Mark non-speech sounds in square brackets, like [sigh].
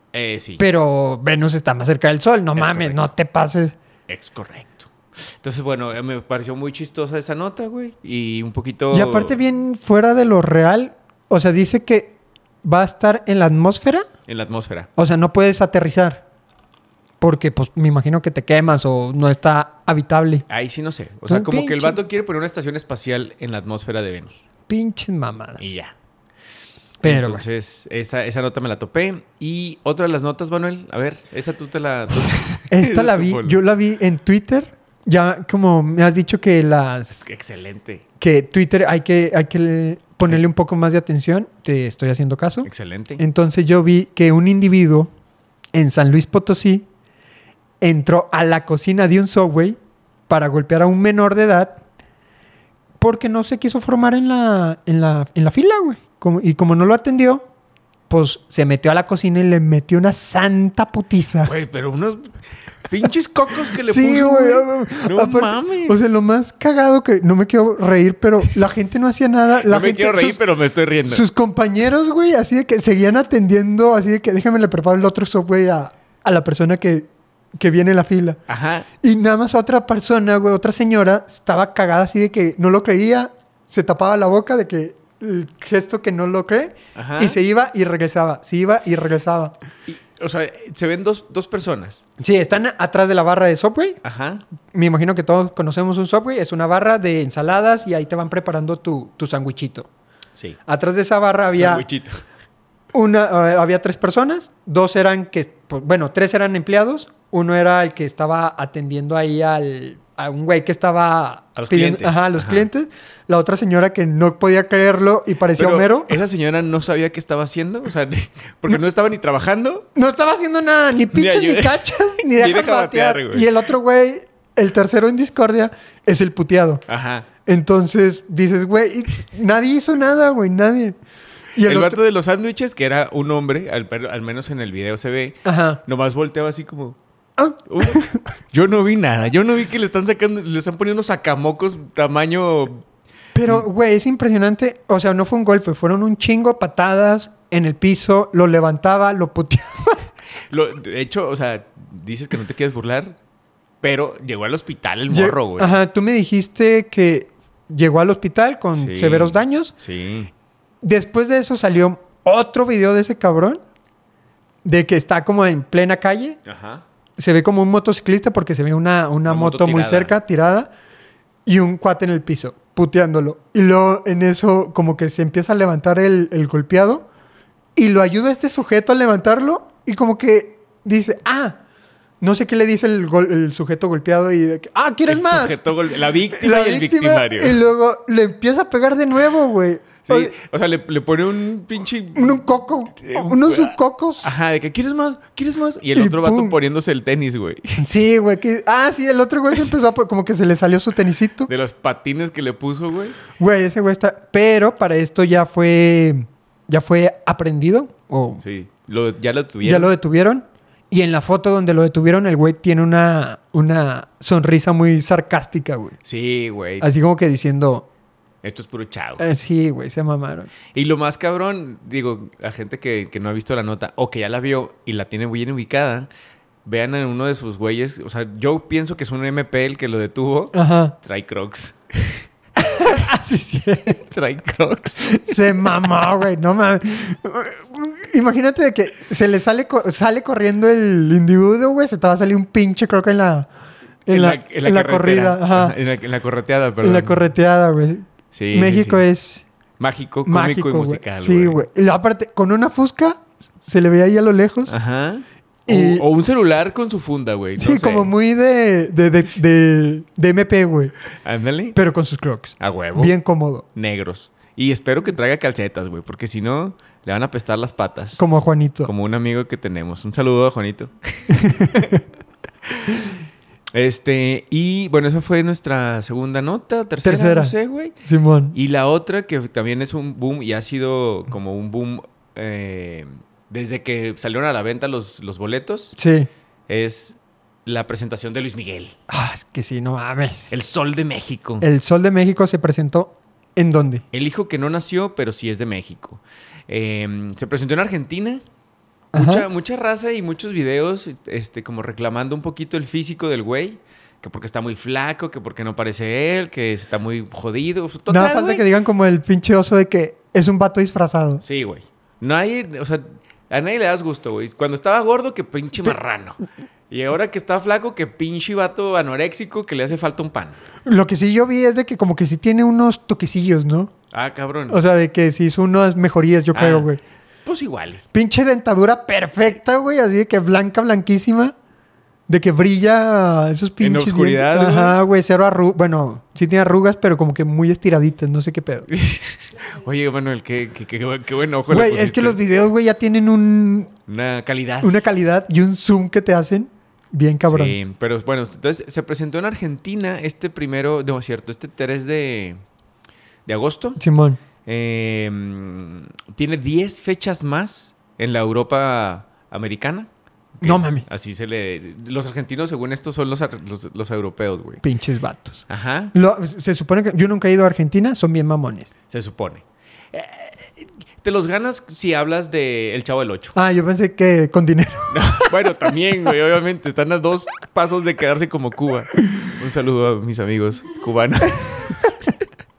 Eh, sí. Pero Venus está más cerca del Sol, no Es mames, correcto. no te pases. es correcto. Entonces, bueno, eh, me pareció muy chistosa esa nota, güey. Y un poquito. Y aparte bien fuera de lo real, o sea, dice que va a estar en la atmósfera En la atmósfera. O sea, no puedes aterrizar. Porque, pues, me imagino que te quemas o no está habitable. Ahí sí no sé. O Tú sea, como que el Pues pinche- vato quiere poner una estación espacial en la atmósfera de Venus. Pinches mamadas. Y ya. Pero, bueno. Entonces, esa, esa nota me la topé. Y otra de las notas, Manuel. A ver, esa tú te la. tú- [laughs] [laughs] esta la tu vi, follow. yo la vi en Twitter. Ya, como me has dicho que las. Excelente. Que Twitter hay que, hay que le- ponerle un poco más de atención. Te estoy haciendo caso. Excelente. Entonces, yo vi que un individuo en San Luis Potosí entró a la cocina de un subway para golpear a un menor de edad porque no se quiso formar en la, en la, en la fila, güey. Como- y como no lo atendió, pues se metió a la cocina y le metió una santa putiza. Güey, pero unos pinches cocos que le Sí, puso, güey. No Aparte, mames. O sea, lo más cagado que no me quiero reír, pero la gente no hacía nada. La no me gente- quiero reír, sus- pero me estoy riendo. Sus compañeros, güey, así de que seguían atendiendo, así de que déjame le preparo el otro subway a, a la persona que, que viene en la fila. Ajá. Y nada más otra persona, güey, otra señora, estaba cagada así de que no lo creía, se tapaba la boca de que el gesto que no lo cree, Ajá. y se iba y regresaba, se iba y regresaba. Y, o sea, se ven dos, dos personas. Sí, están atrás de la barra de Subway. Ajá. Me imagino que todos conocemos un Subway. Es una barra de ensaladas y ahí te van preparando tu, tu sandwichito. Sí. Atrás de esa barra había... Sandwichito. Una, eh, había tres personas, dos eran que, pues, bueno, tres eran empleados, uno era el que estaba atendiendo ahí al, a un güey que estaba A los clientes. ajá, a los Ajá. clientes, la otra señora que no podía creerlo y parecía Pero, Homero. Esa señora no sabía qué estaba haciendo, o sea, [laughs] porque no estaba ni trabajando. No estaba haciendo [laughs] nada, ni pinches, ni, ayuda. cachas, [laughs] ni Ni dejas deja batear. batear, güey. Y el otro güey, el tercero en discordia, es el puteado. Ajá. Entonces dices, güey, nadie hizo nada, güey, nadie. Y El, el, vato otro... de los sándwiches, que era un hombre, al, per- al menos en el video se ve, Ajá. nomás volteaba así como. Ah, "Uy, yo no vi nada, yo no vi que le están sacando, le están poniendo unos sacamocos tamaño. Pero, Mm. güey, es impresionante. O sea, no fue un golpe, fueron un chingo de patadas en el piso, lo levantaba, lo puteaba. Lo, de hecho, o sea, dices que no te quieres burlar, pero llegó al hospital el Lle- morro, güey. Ajá, tú me dijiste que llegó al hospital con Sí. severos daños. Sí. Después de eso salió otro video de ese cabrón, de que está como en plena calle. Ajá. Se ve como un motociclista porque se ve una, una Una moto moto, muy tirada. cerca, tirada, y un cuate en el piso, puteándolo. Y luego en eso como que se empieza a levantar el, el golpeado y lo ayuda este sujeto a levantarlo y como que dice, ah, no sé qué le dice el, gol- el sujeto golpeado y de que, ah, ¿quieres El más? sujeto gol- la Y víctima la y el víctima, victimario. Y luego le empieza a pegar de nuevo, güey. Sí, Oye, o sea, le, le pone un pinche. Un coco, Eh, un- Ah. unos cocos. Ajá, de que quieres más, quieres más. Y el Y otro vato pum. poniéndose el tenis, [laughs] güey. Sí, güey. que- Ah, sí, el otro güey se empezó a... po- Como que se le salió su tenisito. De los patines que le puso, güey. Güey, ese güey está. Pero para esto ya fue. Ya fue aprendido. O Sí, lo- ya lo tuvieron. ya lo detuvieron. Y en la foto donde lo detuvieron, el güey tiene una, una sonrisa muy sarcástica, güey. Sí, güey. Así como que diciendo. Esto es puro chavo. "Eh, sí, güey, se mamaron. Y lo más cabrón, digo, la gente que, que no ha visto la nota o que ya la vio y la tiene bien ubicada, vean en uno de sus güeyes. O sea, yo pienso que es un MP el que lo detuvo. Ajá. [laughs] Trae crocs. [laughs] Así sí. es. Trae crocs. Se mamó, güey. No mames. Imagínate de que se le sale, co- sale corriendo el individuo, güey. Se te va a salir un pinche croco en la. En, la, en la, carretera. corrida. Ajá. [laughs] Ajá, En la, en la correteada, perdón. En la correteada, güey. Sí, sí, México sí. es Mágico, cómico mágico, y güey. musical, Sí, güey. Y luego, aparte, con una fusca se le veía ahí a lo lejos. Ajá. O- Y- O, un celular con su funda, güey. Ah, no sí, sé. como muy de, de, de, de- de MP, güey. Ándale. Pero con sus crocs. A Ah, huevo. Bien cómodo. Negros. Y espero que traiga calcetas, güey, porque si no, le van a apestar las patas. Como a Juanito. Como un amigo que tenemos. Un saludo a Juanito. este, y bueno, esa fue nuestra segunda nota, tercera, Tercera. no sé, güey. Simón. Y la otra que también es un boom y ha sido como un boom eh, desde que salieron a la venta los, los boletos Sí. es la presentación de Luis Miguel. Ah, es que sí, no mames. El... El Sol de México. Sol de México se presentó en dónde? El hijo que no nació, pero sí es de México. Eh, se presentó en Argentina. Ajá. Mucha, mucha raza y muchos videos este, como reclamando un poquito el físico del güey. Que porque está muy flaco, que porque no parece él, que está muy jodido. Pues, Total, Nada falta güey. que digan como el pinche oso de que es un vato disfrazado. Sí, güey. Nadie, o sea, a nadie le das gusto, güey. Cuando estaba gordo, que pinche marrano. Y ahora que está flaco, que pinche vato anoréxico que le hace falta un pan. Lo que sí yo vi es de que como que sí tiene unos toquecillos, ¿no? Ah, cabrón. O sea, de que sí hizo unas mejorías, yo Ah. creo, güey. pues igual. [laughs] Pinche dentadura perfecta, güey. Así de que blanca, blanquísima. De que brilla esos pinches. obscuridad, dientes. güey. Ajá, güey. Cero arrugas. Bueno, sí tiene arrugas, pero como que muy estiraditas. No sé qué pedo. Oye, Manuel, qué, qué, qué, buen- qué buen [laughs] ojo. le Güey, es pusiste. que los videos, güey, ya tienen un, Una calidad. una calidad y un zoom que te hacen Bien cabrón. Sí, pero bueno, entonces se presentó en Argentina este primero, no es cierto, este 3 de, de agosto. Simón. Eh, mm, tiene 10 fechas más en la Europa americana. que No es- mames. Así se le. Los argentinos, según esto, son los, ar- los, los europeos, güey. Pinches vatos. Ajá, Lo- se supone que yo nunca he ido a Argentina, son bien mamones. se supone. Eh, Te los ganas si hablas de El Chavo del Ocho. Ah, yo pensé que con dinero. [laughs] Bueno, también, güey, obviamente. Están a dos pasos de quedarse como Cuba. Un saludo a mis amigos cubanos.